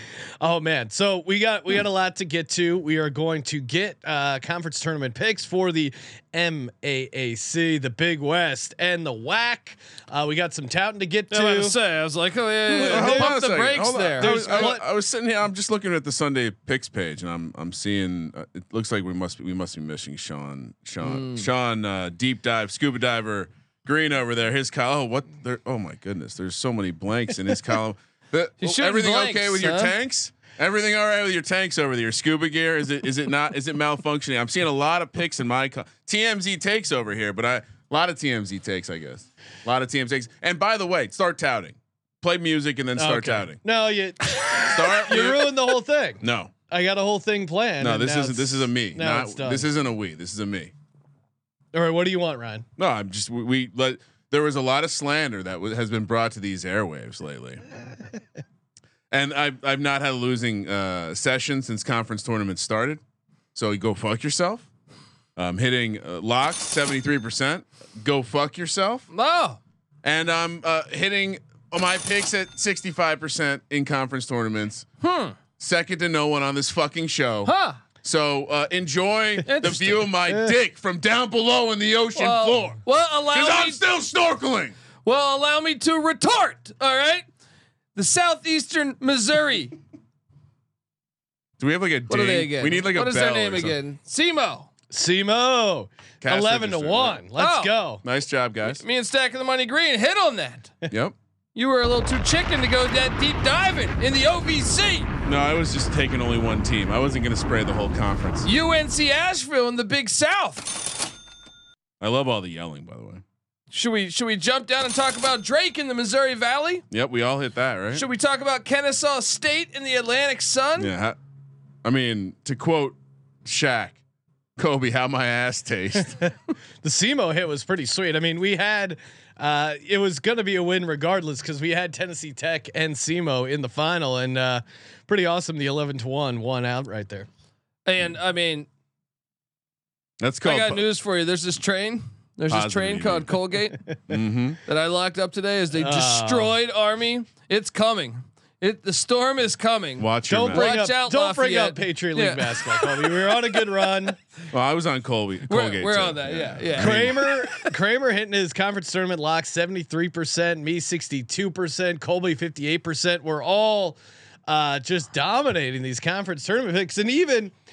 Oh man, so we got we got a lot to get to. We are going to get uh, conference tournament picks for the MAAC, the Big West, and the WAC. Uh, we got some touting to get I was about to. to say, I was like, oh yeah, yeah, Uh, yeah. hold on Pump a the second. brakes Hold on. there. I was, I, There's was- I was sitting here. I'm just looking at the Sunday picks page, and I'm I'm seeing. Uh, it looks like we must be, we must be missing Sean Hmm. Sean Sean uh, deep dive scuba diver Green over there. His column. Oh what? There, oh my goodness. There's so many blanks in his column. But, He's shooting everything okay blanks, with your huh? tanks? Everything all right with your tanks over there? Your scuba gear is it is it not is it malfunctioning? I'm seeing a lot of picks in my col- TMZ takes over here, but I a lot of TMZ takes, I guess. A lot of TMZ takes. And by the way, start touting. Play music and then start Okay. touting. No, you Start. you ruined the whole thing. No, I got a whole thing planned. no. and This now isn't. This it's- is a me. Now not- it's done. This isn't a we. This is a me. All right, what do you want, Ryan? No, I'm just we, we let. There was a lot of slander that w- has been brought to these airwaves lately, and I've I've not had a losing uh, session since conference tournament started. So you go fuck yourself. I'm hitting uh, locks seventy three percent. Go fuck yourself, Oh, and I'm uh, hitting my picks at sixty five percent in conference tournaments. Second to no one on this fucking show. Hmm. huh. So uh, enjoy the Interesting. view of my dick from down below in the ocean floor. Well, well, Because allow I'm me still snorkeling. Well, allow me to retort. All right, the southeastern Missouri. Do we have like a What are they again? We need like a What is their bell name or something. again? Semo. Simo, Cast eleven to register, one. right? Let's Oh. go. Nice job, guys. Me and Stack of the Money Green hit on that. yep. You were a little too chicken to go that deep diving in the OVC. No, I was just taking only one team. I wasn't going to spray the whole conference. UNC Asheville in the Big South. I love all the yelling, by the way. Should we should we jump down and talk about Drake in the Missouri Valley? Yep, we all hit that, right? Should we talk about Kennesaw State in the Atlantic Sun? Yeah. ha- I mean, to quote Shaq, Kobe, how my ass tastes. The Simo hit was pretty sweet. I mean, we had uh, it was going to be a win regardless because we had Tennessee Tech and Simo in the final, and uh, pretty awesome. The eleven to one won out right there. And I mean, That's I called. got po- news for you. There's this train There's this Positive train EV. called Colgate Mm-hmm. that I locked up today as they Ah. destroyed Army. It's coming. It the storm is coming. Watch your Don't mouth. bring Watch up. out, don't bring up Lafayette. Patriot League Yeah. basketball, Colby. We were on a good run. Well, I was on Colby. We're, Colgate we're too. on that. Yeah, yeah. Kramer Kramer hitting his conference tournament lock 73%, me 62%, Colby 58%. We're all uh, just dominating these conference tournament picks. And even